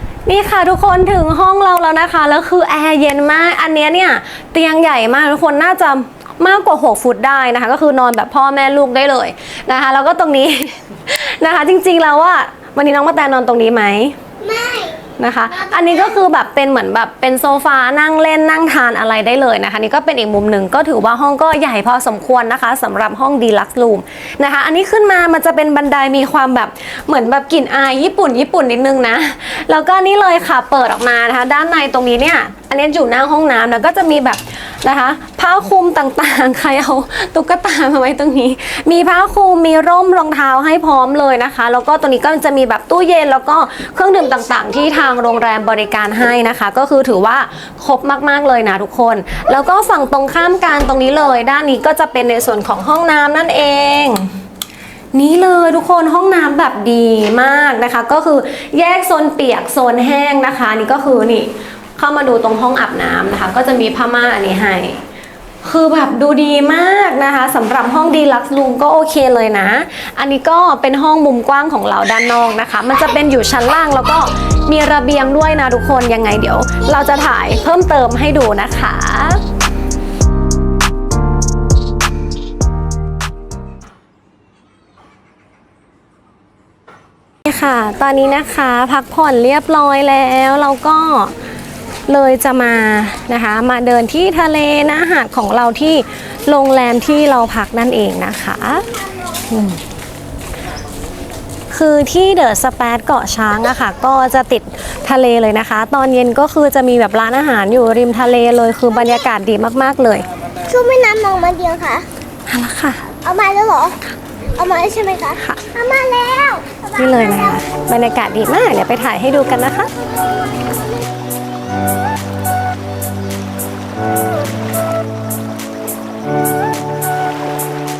นี่ค่ะทุกคนถึงห้องเราแล้วนะคะ แล้วคือแอร์เย็นมาก อันนี้เนี่ยเตียงใหญ่มากทุกคนน่าจะ มากกว่า 6 ฟุตได้นะคะ ก็คือนอนแบบพ่อแม่ลูกได้เลยนะคะ แล้วก็ตรงนี้ นะคะ จริงๆแล้วว่าวันนี้น้องมาแตนนอนตรงนี้ไหมไม่นะคะ อันนี้ก็คือแบบเป็นเหมือนแบบเป็นโซฟานั่งเล่นนั่งทานอะไรได้เลยนะคะ นี่ก็เป็นอีกมุมหนึ่งก็ถือว่าห้องก็ใหญ่พอสมควรนะคะสำหรับห้องดีลักซ์รูมนะคะ อันนี้ขึ้นมามันจะเป็นบันไดมีความแบบเหมือนแบบกลิ่นอายญี่ปุ่นญี่ปุ่นนิดนึงนะ แล้วก็นี่เลยค่ะเปิดออกมานะคะ ด้านในตรงนี้เนี่ย อันนี้อยู่หน้าห้องน้ำแล้วก็จะมีแบบนะคะ ผ้าคลุมต่างๆ ใครเอาตุ๊กตามาไว้ตรงนี้ มีผ้าคลุมมีร่มรองเท้าให้พร้อมเลยนะคะ แล้วก็ตัวนี้ก็จะมีแบบตู้เย็นแล้วก็เครื่องดื่มต่างๆ ที่ทางโรงแรมบริการให้นะคะ ก็คือถือว่าครบมากๆเลยนะทุกคน แล้วก็ฝั่งตรงข้ามกันตรงนี้เลย ด้านนี้ก็จะเป็นในส่วนของห้องน้ำนั่นเองนี่เลยทุกคนห้องน้ำแบบดีมากนะคะ ก็คือแยกโซนเปียกโซนแห้งนะคะ นี่ก็คือนี่ เข้ามาดูตรงห้องอาบน้ำนะคะ ก็จะมีผ้าม่านอันนี้ให้คือแบบดูดีมากนะคะสำหรับห้องดีลักซ์รูมก็โอเคเลยนะ อันนี้ก็เป็นห้องมุมกว้างของเราด้านนอกนะคะ มันจะเป็นอยู่ชั้นล่างแล้วก็มีระเบียงด้วยนะทุกคนยังไงเดี๋ยว เราจะถ่ายเพิ่มเติมให้ดูนะคะนี่ค่ะ ตอนนี้นะคะพักผ่อนเรียบร้อยแล้วเราก็ เลยจะมานะคะ มาเดินที่ทะเลนะหาดของเราที่โรงแรมที่เราพักนั่นเองนะคะอืมคือที่เดอะสเปซเกาะช้างอะค่ะ ก็จะติดทะเลเลยนะคะ ตอนเย็นก็คือจะมีแบบร้านอาหารอยู่ริมทะเลเลยคือบรรยากาศดีมากๆเลยช่วยไม่น้ำมองมาเดียวค่ะเอาละค่ะ เอามาแล้วเหรอเอามาแล้วใช่ไหมคะค่ะเอามาแล้วนี่เลยนะคะบรรยากาศดีมากเดี๋ยวไปถ่ายให้ดูกันนะคะ